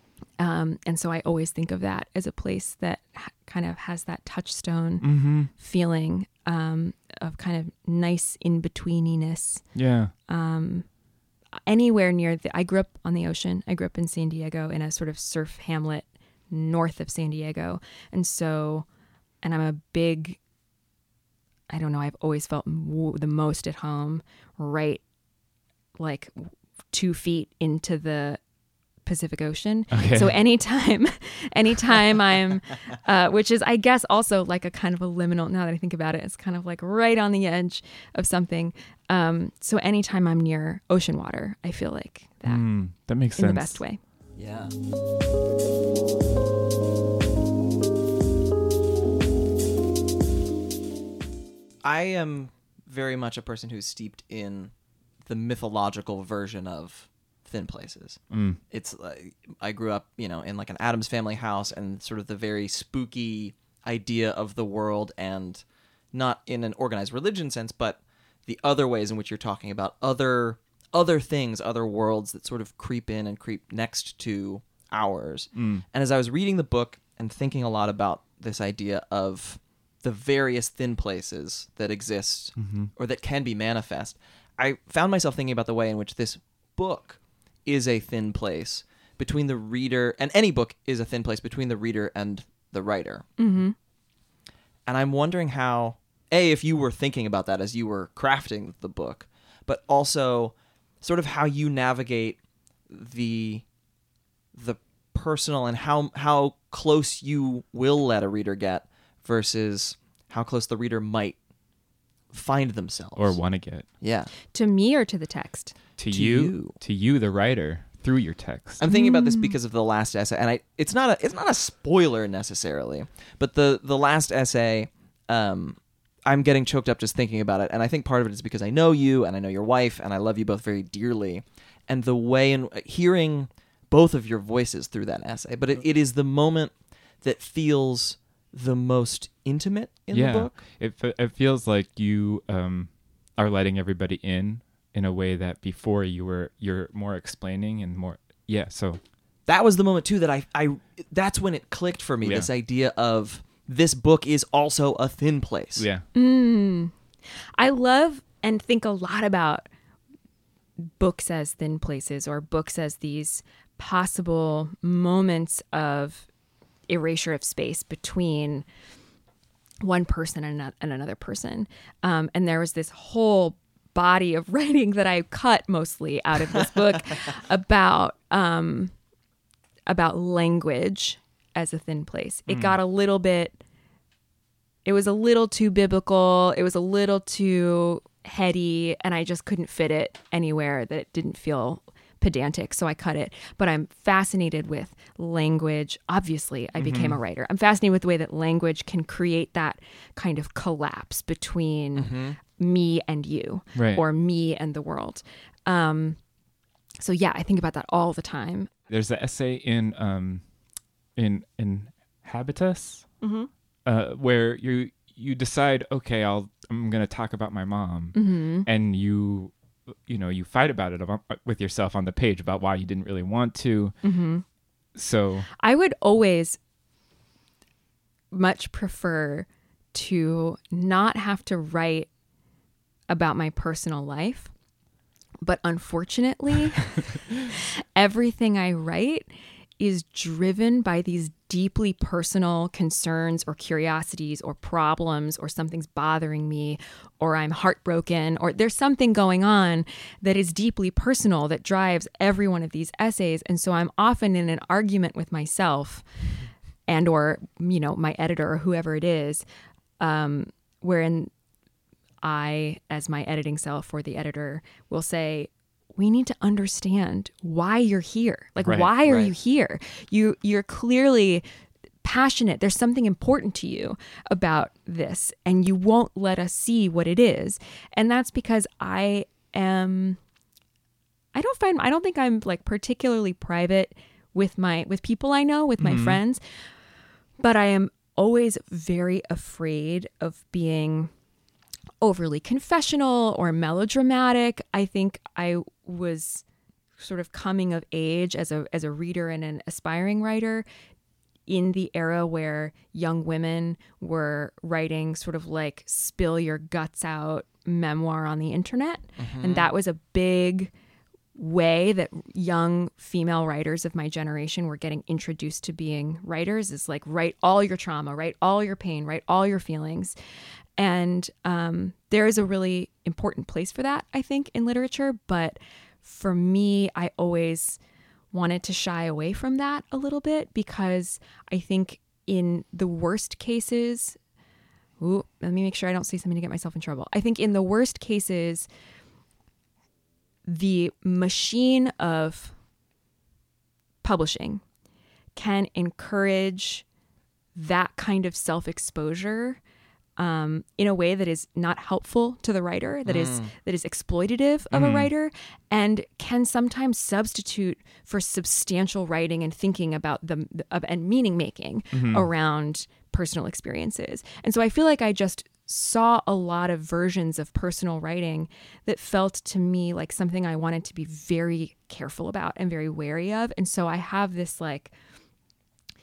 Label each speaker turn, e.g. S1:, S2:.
S1: Um, and so I always think of that as a place that ha- kind of has that touchstone
S2: Mm-hmm.
S1: feeling um, of kind of nice in betweeniness
S2: Yeah.
S1: Um, anywhere near the I grew up on the ocean. I grew up in San Diego in a sort of surf hamlet north of San Diego. And so and I'm a big I don't know, I've always felt w- the most at home right like 2 feet into the Pacific Ocean.
S2: Okay.
S1: So anytime, anytime I'm, uh, which is I guess also like a kind of a liminal. Now that I think about it, it's kind of like right on the edge of something. Um, so anytime I'm near ocean water, I feel like that
S2: Mm, that makes
S1: in
S2: sense.
S1: the best way.
S3: Yeah. I am very much a person who's steeped in the mythological version of Thin Places.
S2: Mm.
S3: It's uh, I grew up, you know, in like an Addams family house and sort of the very spooky idea of the world and not in an organized religion sense, but the other ways in which you're talking about other other things, other worlds that sort of creep in and creep next to ours. And as I was reading the book and thinking a lot about this idea of the various thin places that exist or that can be manifest, I found myself thinking about the way in which this book is a thin place between the reader, and any book is a thin place between the reader and the writer.
S1: Mm-hmm.
S3: And I'm wondering how, A, if you were thinking about that as you were crafting the book, but also sort of how you navigate the the personal and how how close you will let a reader get versus how close the reader might find themselves
S2: Or want to get
S3: yeah
S1: To me or to the text?
S2: To,
S3: To
S2: you,
S3: you.
S2: to you, the writer, through your text.
S3: I'm thinking about this because of the last essay, and I it's not a it's not a spoiler necessarily, but the the last essay, um, I'm getting choked up just thinking about it, and I think part of it is because I know you and I know your wife, and I love you both very dearly, and the way in hearing both of your voices through that essay, but it, it is the moment that feels the most intimate in
S2: yeah,
S3: the book.
S2: it it feels like you um are letting everybody in in a way that before you were you're more explaining and more yeah. So
S3: that was the moment too that I, I that's when it clicked for me
S2: Yeah.
S3: this idea of this book is also a thin place
S2: yeah,
S1: Mm. I love and think a lot about books as thin places or books as these possible moments of erasure of space between one person and another person. Um, and there was this whole body of writing that I cut mostly out of this book about um, about language as a thin place. It hmm. got a little bit it was a little too biblical. It was a little too heady, and I just couldn't fit it anywhere that it didn't feel pedantic. So I cut it. But I'm fascinated with language. Obviously, I became mm-hmm. a writer. I'm fascinated with the way that language can create that kind of collapse between mm-hmm. Me and you,
S2: Right.
S1: or me and the world. Um, so yeah, I think about that all the time.
S2: there's an essay in um in in Habitus uh, where you you decide okay I'll I'm gonna talk about my mom
S1: Mm-hmm.
S2: and you you know you fight about it about, with yourself on the page about why you didn't really want to
S1: Mm-hmm.
S2: so
S1: I would always much prefer to not have to write about my personal life. But unfortunately, everything I write is driven by these deeply personal concerns or curiosities or problems or something's bothering me or I'm heartbroken or there's something going on that is deeply personal that drives every one of these essays and so I'm often in an argument with myself and or you know my editor or whoever it is um, wherein I as my editing self or the editor will say we need to understand why you're here. Like
S2: Right,
S1: why are
S3: right.
S1: you here? You you're clearly passionate. There's something important to you about this and you won't let us see what it is. And that's because I am I don't find I don't think I'm like particularly private with my with people I know, with my mm-hmm. friends, but I am always very afraid of being overly confessional or melodramatic. I think I was sort of coming of age as a as a reader and an aspiring writer in the era where young women were writing sort of like spill your guts out memoir on the internet. And mm-hmm. that was a big way that young female writers of my generation were getting introduced to being writers is like write all your trauma write all your pain write all your feelings and um, there is a really important place for that i think in literature. But for me i always wanted to shy away from that a little bit because i think in the worst cases ooh, let me make sure i don't say something to get myself in trouble. I think in the worst cases the machine of publishing can encourage that kind of self exposure um, in a way that is not helpful to the writer, that is mm. that is exploitative of a mm-hmm. writer, and can sometimes substitute for substantial writing and thinking about the of and meaning making mm-hmm. around personal experiences. And so I feel like I just saw a lot of versions of personal writing that felt to me like something I wanted to be very careful about and very wary of. And so I have this like